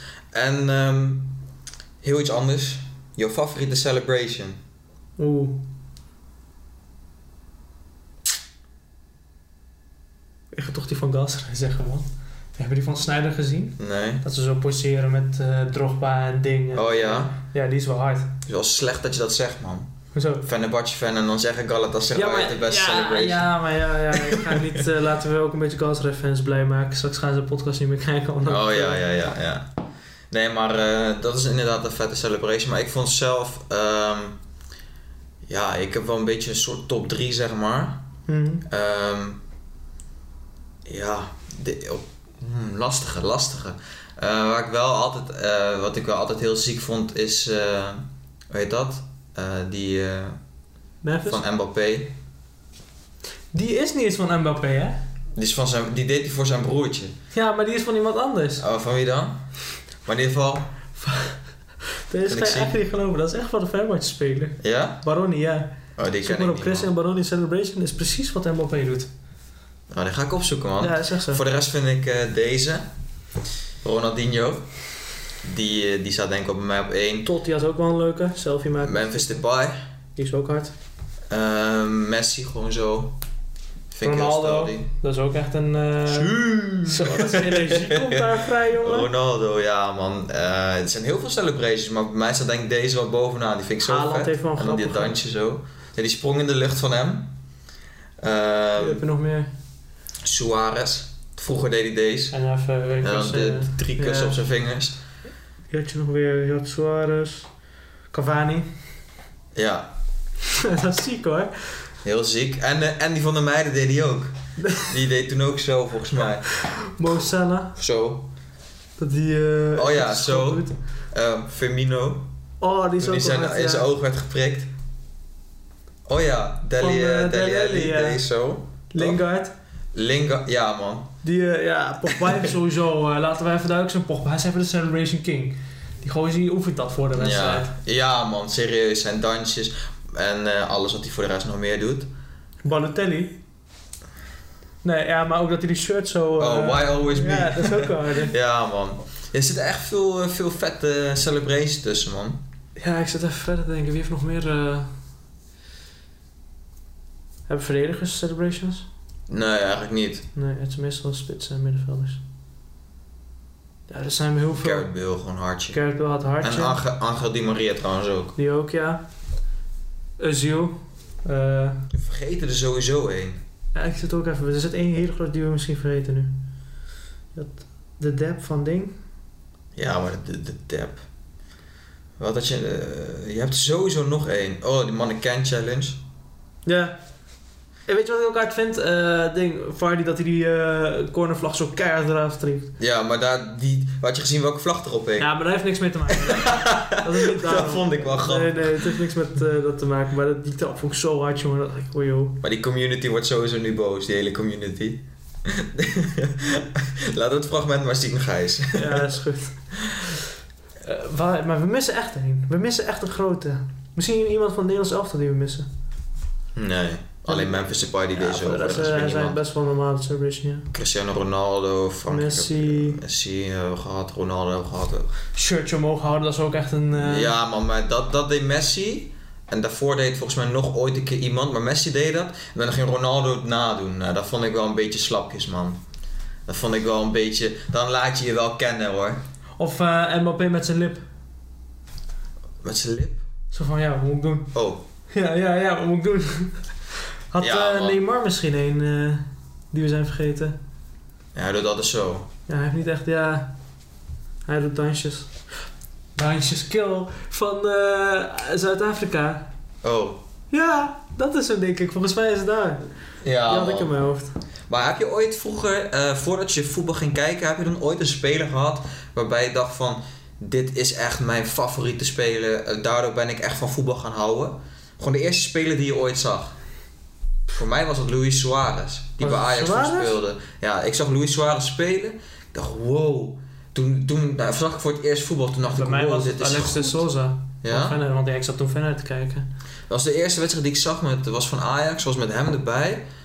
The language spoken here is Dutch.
En ehm, heel iets anders. Jouw favoriete celebration? Oeh. Ik ga toch die van Galatasaray zeggen, man. Hebben die van Snyder gezien? Nee. Dat ze zo poseren met eh Drogba en dingen. Oh ja. Ja, die is wel hard. Het is wel slecht dat je dat zegt, man. Hoezo? Fenerbahce fan en dan zeggen Galatasaray de beste ja, celebration. ja, maar ja, ja, ik ga niet... eh, laten we ook een beetje Galatasaray-fans blij maken. Straks gaan ze de podcast niet meer kijken. omdat- Oh ja, ja, ja, ja. Nee, maar eh, dat is inderdaad een vette celebration. Maar ik vond zelf, ehm, ja, ik heb wel een beetje een soort top 3, zeg maar. Mhm. Ehm, ja, de, op- hmm, lastige, lastige. Eh, waar ik wel altijd, eh, wat ik wel altijd heel ziek vond, is, eh hoe heet dat? Eh, die eh, Memphis? van Mbappé. Die is niet eens van Mbappé, hè? Die, is van zijn, die deed hij voor zijn broertje. Ja, maar die is van iemand anders. Oh, van wie dan? Maar in ieder geval, ik Dat is zien. geen echt niet geloven. Dat is echt van de Fenerbahce speler. ja? Baroni, ja. Oh, die ken Zoek maar ik op niet. Chris man. en Baroni Celebration is precies wat Mbappé doet. Nou, die ga ik opzoeken, man. Ja, dat is echt zo. Voor de rest vind ik eh, deze, Ronaldinho. Die, eh, die staat denk ik op bij mij op 1. Tot, die had ook wel een leuke. Selfie maken. Memphis Depay. Die is ook hard. Ehm, Messi gewoon zo. Vind Ronaldo. ik heel Dat is ook echt een... eh, stel, Zo, die. wat een energie komt daar vrij, Oh, jongen. Ronaldo, ja man. Eh er zijn heel veel celebrations, maar bij mij staat denk ik deze wel bovenaan. Die vind ik zo Haaland vet. heeft wel een en dan die grappige. dansje zo. Ja, die sprong in de lucht van hem. Ehm, Wie heb je nog meer? Suarez. Vroeger deed hij deze. En even... weet ik En dan eens, de eh, drie kussen ja. op zijn vingers. Wie had je nog weer? Je had Suarez. Cavani. Ja, dat is ziek, hoor. heel ziek. En, eh, en die van de meiden deed hij ook. Die deed toen ook zo volgens mij. Mo Salah. Zo. Dat die... eh, Oh ja, dat is zo. goed doet. Ehm, Firmino. Oh, die is Toen ook hij zijn, wel hard, in ja. zijn oog werd geprikt. Oh ja, Deli, Van, eh, eh, Deli Dele Alli Alli, ja. deed zo. Lingard. Linga, ja man. Die, eh, ja, Pogba heeft sowieso, eh, laten we even duidelijk zijn, Pogba is even de Celebration King. Die gozer die oefent dat voor de wedstrijd. Ja. ja man, serieus. Zijn dansjes en eh, alles wat hij voor de rest nog meer doet. Oh, Balotelli. Nee, ja, maar ook dat hij die shirt zo... eh, oh, why always me? Ja, Ja, dat is ook wel harder. man. Er zitten echt veel, eh, veel vette celebrations tussen man. Ja, ik zit even verder te denken, wie heeft nog meer... eh, Hebben verdedigers celebrations? Nee, eigenlijk niet. Nee, het is meestal spitsen en middenvelders. Ja, er zijn heel veel. Gareth Bale, gewoon hartje. Carrot had hartje. En Angel, Angel Di Maria trouwens ook. Die ook, ja. Azil. Eh... We vergeten er sowieso één. Ja, ik zit ook even. Er zit één hele groot die we misschien vergeten nu. Dat, de dep van Ding. Ja, maar de, de tap. Wat had je... eh, je hebt sowieso nog één. Oh, die mannequin challenge. Ja. En weet je wat ik ook hard vind? Eh, ding, Vardy dat hij die eh cornervlag zo keihard eraf trekt. Ja, maar daar... Die, had je gezien welke vlag erop hing? Ja, maar daar heeft niks mee te maken. dat, is niet Dat daarom. vond ik wel grappig. Nee, nee, het heeft niks met eh, dat te maken. Maar dat, die trap vond ik zo hard, jongen. Dat ik, oh joh. Maar die community wordt sowieso nu boos. Die hele community. Laat het fragment maar zien, Gijs. Ja, dat is goed. Eh, waar- maar we missen echt één. We missen echt een grote. Misschien iemand van het Nederlands elftal die we missen. Nee. Alleen Memphis Depay die ja, deze voor de over. rest, Dat is eh, weer zijn niemand. best wel normale celebration, ja. Cristiano Ronaldo, Frank Messi. Messi hebben we gehad, Ronaldo hebben we gehad. shirtje omhoog houden, dat is ook echt een. eh, Ja, man, maar dat, dat deed Messi. En daarvoor deed volgens mij nog ooit een keer iemand, maar Messi deed dat. En dan ging Ronaldo het nadoen. Nou, dat vond ik wel een beetje slapjes, man. Dat vond ik wel een beetje. Dan laat je je wel kennen hoor. Of eh Mbappé met zijn lip. Met zijn lip. Zo van ja, wat moet ik doen? Oh, Ja, ja, ja, wat moet ik doen? Had Ja, eh, man. Neymar misschien een eh, die we zijn vergeten? ja, hij doet altijd zo. Ja, hij heeft niet echt, ja. Hij doet dansjes. Dansjes kill van eh, Zuid-Afrika. Oh. Ja, dat is hem denk ik. Volgens mij is het daar. Ja, die had ik man. in mijn hoofd. Maar heb je ooit vroeger, eh, voordat je voetbal ging kijken, heb je dan ooit een speler gehad waarbij je dacht van, dit is echt mijn favoriete speler, eh, daardoor ben ik echt van voetbal gaan houden? Gewoon de eerste speler die je ooit zag. Voor mij was dat Luis Suarez, die Was bij Ajax het toen Suarez? speelde. Ja, ik zag Luis Suarez spelen, ik dacht wow. Toen, toen nou, zag ik voor het eerst voetbal, toen dacht Bij ik mij wow, was dit het is Alex de goed. Souza. Ja? Van Feyenoord, want ja, ik zat toen verder te kijken. Dat was de eerste wedstrijd die ik zag, met, was van Ajax, was met hem erbij.